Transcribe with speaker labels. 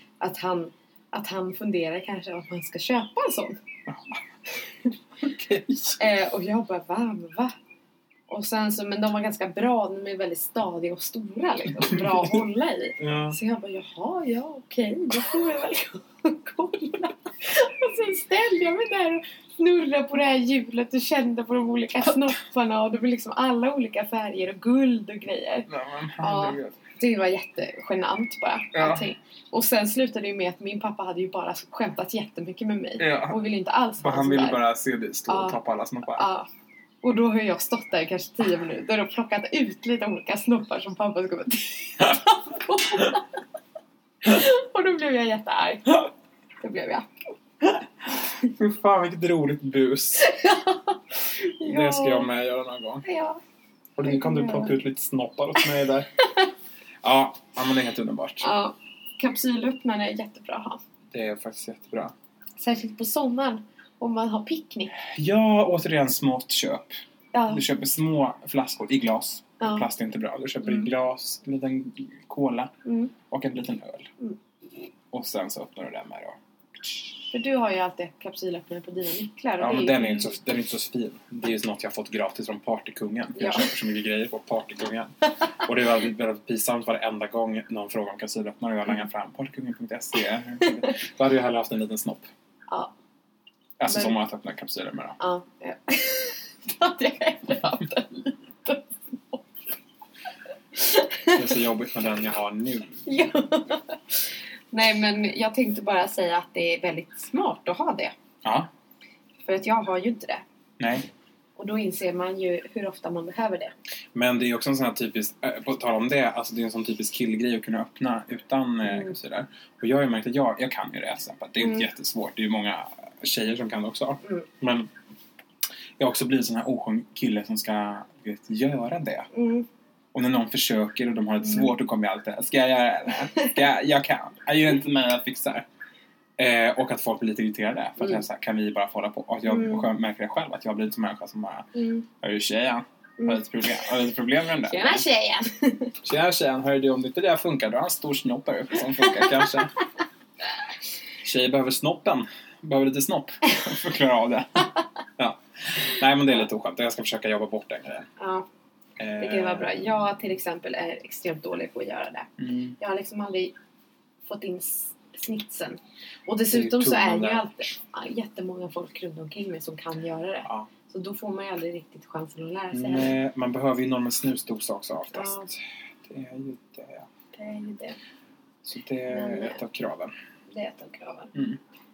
Speaker 1: att, han, att han funderar kanske om man ska köpa en sån.
Speaker 2: Okej.
Speaker 1: Eh, och jag bara, va? Men va? Och sen så, men de var ganska bra, de är väldigt stadiga och stora liksom. Bra att hålla i.
Speaker 2: Ja.
Speaker 1: Så jag bara, jaha, ja okej, då får jag väl kolla. Och sen ställde jag mig där och snurrade på det här hjulet och kände på de olika snopparna och det var liksom alla olika färger och guld och grejer.
Speaker 2: Nej, men
Speaker 1: Ja.
Speaker 2: herregud.
Speaker 1: Det var jättegenant bara,
Speaker 2: Ja.
Speaker 1: allting. Och sen slutade det ju med att min pappa hade ju bara skämtat jättemycket med mig
Speaker 2: Ja.
Speaker 1: och ville inte alls
Speaker 2: Och
Speaker 1: ha
Speaker 2: han
Speaker 1: det
Speaker 2: ville
Speaker 1: sådär.
Speaker 2: bara se dig stå
Speaker 1: Ja.
Speaker 2: och tappa alla snoppar.
Speaker 1: Ja. Och då har jag stått där i kanske tio minuter och plockat ut lite olika snoppar som pappa ska vara titta på. Och då blev jag jättearg. Det blev jag.
Speaker 2: Fy fan vilket roligt bus.
Speaker 1: Ja.
Speaker 2: Det ska jag med göra någon gång.
Speaker 1: Ja.
Speaker 2: Och nu kan du plocka ut lite snoppar åt mig där. ja, ja, men det är helt underbart.
Speaker 1: ja. Kapsylöppnare är jättebra att ha.
Speaker 2: Det är faktiskt jättebra.
Speaker 1: Särskilt på sommaren om man har picknick.
Speaker 2: Ja, återigen smått köp.
Speaker 1: Ja.
Speaker 2: Du köper små flaskor i glas.
Speaker 1: Ja.
Speaker 2: Plast är inte bra. Du köper
Speaker 1: Mm.
Speaker 2: i glas, en liten cola
Speaker 1: Mm.
Speaker 2: och en liten öl.
Speaker 1: Mm.
Speaker 2: Och sen så öppnar du den med då.
Speaker 1: För du har ju alltid kapsylöppnare på dina nycklar. och
Speaker 2: Ja,
Speaker 1: det
Speaker 2: men
Speaker 1: ju-
Speaker 2: den är, inte så, den är inte så fin. Det är ju något jag har fått gratis från Partykungen. Jag
Speaker 1: Ja.
Speaker 2: köper så mycket grejer på Partykungen. och det är väldigt, väldigt pinsamt varenda gång någon frågar om kassilöppnare och jag
Speaker 1: Mm.
Speaker 2: langar fram partykungen.se. Då hade jag hellre haft en liten snopp.
Speaker 1: Ja.
Speaker 2: Alltså
Speaker 1: Men-
Speaker 2: som att öppna kapsyler med då.
Speaker 1: Ja. ja. Då hade jag hellre haft en liten.
Speaker 2: Det är så jobbigt med den jag har nu.
Speaker 1: Ja. Nej men jag tänkte bara säga att det är väldigt smart att ha det.
Speaker 2: Ja,
Speaker 1: För att jag har ju inte det.
Speaker 2: nej.
Speaker 1: Och då inser man ju hur ofta man behöver det.
Speaker 2: Men det är också en sån här typisk, eh, på tal om det, alltså det är en sån typisk killgrej att kunna öppna utan eh,
Speaker 1: Mm.
Speaker 2: kapsyler. Och jag har ju märkt att jag, jag kan ju det S-appet. Det är
Speaker 1: Mm.
Speaker 2: inte jättesvårt. Det är ju många tjejer som kan det också.
Speaker 1: Mm.
Speaker 2: Men jag har också blivit en sån här oskön kille som ska du vet, göra det.
Speaker 1: Mm.
Speaker 2: Och när någon försöker och de har det
Speaker 1: Mm.
Speaker 2: svårt då kommer jag alltid Ska jag göra det? här? Ska jag, jag kan. Jag gör inte mig, jag fixar. Eh, och att folk blir lite irriterade. För att
Speaker 1: Mm.
Speaker 2: jag så här, kan vi bara få hålla på? Och att jag
Speaker 1: Mm.
Speaker 2: själv- märker det själv att jag har blivit en sån människa som bara
Speaker 1: Mm.
Speaker 2: Hörru tjejen, har du
Speaker 1: Mm.
Speaker 2: ett problem, har du ett problem med den där?
Speaker 1: Tjena tjejen!
Speaker 2: Tjena tjejen, hörru du om det inte det här funkar då har jag en stor snopp här uppe som funkar kanske. Tjejer behöver snoppen, behöver lite snopp för att klara av det. Ja. Nej men det är lite oskönt, jag ska försöka jobba bort den grejen.
Speaker 1: Ja,
Speaker 2: Eh,
Speaker 1: det kan ju vara bra. Jag till exempel är extremt dålig på att göra det.
Speaker 2: Mm.
Speaker 1: Jag har liksom aldrig fått in s- snitsen. Och dessutom så är
Speaker 2: tummen
Speaker 1: ju
Speaker 2: där.
Speaker 1: alltid ja, jättemånga folk runt omkring mig som kan göra det.
Speaker 2: Ja.
Speaker 1: Så då får man ju aldrig riktigt chansen att lära sig heller.
Speaker 2: Nej, man behöver ju någon med snusdosa också oftast. Det är ju det.
Speaker 1: Det är ju det.
Speaker 2: Så det är
Speaker 1: Men-
Speaker 2: ett av kraven.
Speaker 1: Det är ett av kraven.
Speaker 2: Mm.